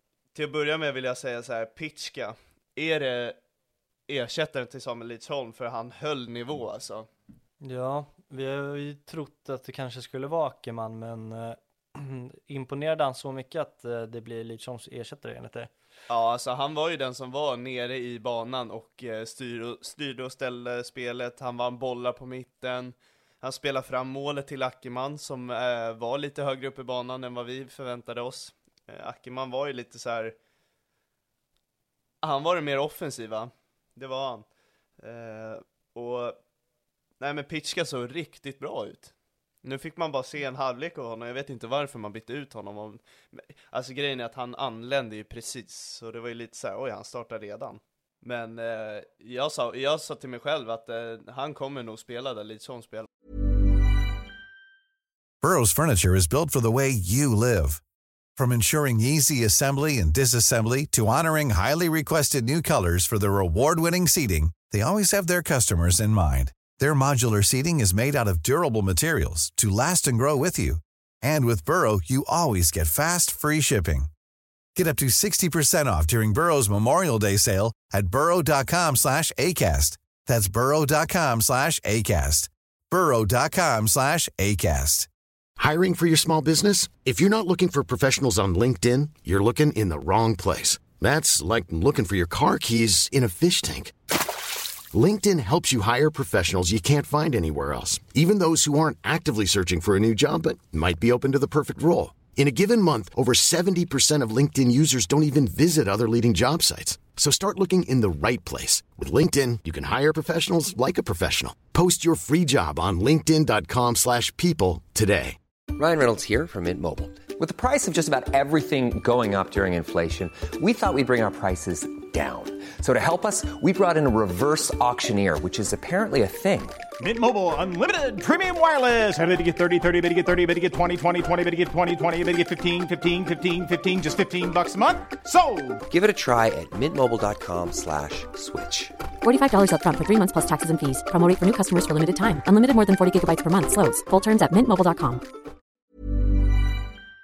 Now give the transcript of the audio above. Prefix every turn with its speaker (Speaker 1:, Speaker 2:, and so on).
Speaker 1: till att börja med vill jag säga så här, Pitchka, är det ersättaren till Samuel Lidsholm för han höll nivå alltså.
Speaker 2: Ja, vi har ju trott att det kanske skulle vara Ackerman, men äh, imponerade han så mycket att äh, det blir Lidsholms ersättare enligt det?
Speaker 1: Ja, alltså han var ju den som var nere i banan och eh, styrde, styrde och ställde spelet, han vann bollar på mitten, han spelade fram målet till Ackerman som eh, var lite högre upp i banan än vad vi förväntade oss. Eh, Ackerman var ju lite så här han var det mer offensiva, det var han. Eh, och, nej men Pitchka såg riktigt bra ut. Nu fick man bara se en halvlek av honom, jag vet inte varför man bytte ut honom. Alltså grejen är att han anlände ju precis, så det var ju lite så här, oj han startar redan. Men eh, jag, sa, jag sa till mig själv att eh, han kommer nog spela där Lidsholm spelar.
Speaker 3: Burrows furniture is built for the way you live. From ensuring easy assembly and disassembly to honoring highly requested new colors for their award-winning seating, they always have their customers in mind. Their modular seating is made out of durable materials to last and grow with you. And with Burrow, you always get fast, free shipping. Get up to 60% off during Burrow's Memorial Day sale at burrow.com slash ACAST. That's burrow.com slash ACAST. burrow.com slash ACAST.
Speaker 4: Hiring for your small business? If you're not looking for professionals on LinkedIn, you're looking in the wrong place. That's like looking for your car keys in a fish tank. LinkedIn helps you hire professionals you can't find anywhere else, even those who aren't actively searching for a new job but might be open to the perfect role. In a given month, over 70% of LinkedIn users don't even visit other leading job sites. So start looking in the right place. With LinkedIn, you can hire professionals like a professional. Post your free job on linkedin.com slash people today.
Speaker 5: Ryan Reynolds here from Mint Mobile. With the price of just about everything going up during inflation, we thought we'd bring our prices down. So to help us, we brought in a reverse auctioneer, which is apparently a thing.
Speaker 6: Mint Mobile unlimited premium wireless. Ready to get 30, 30, bit to get 30, bit to get 20, 20, 20, bit to get 20, 20, bit to get 15, 15, 15, 15 just 15 bucks a month. So,
Speaker 5: Give it a try at mintmobile.com/switch. slash
Speaker 7: $45 up front for 3 months plus taxes and fees. Promo rate for new customers for limited time. Unlimited more than 40 gigabytes per month slows. Full terms at mintmobile.com.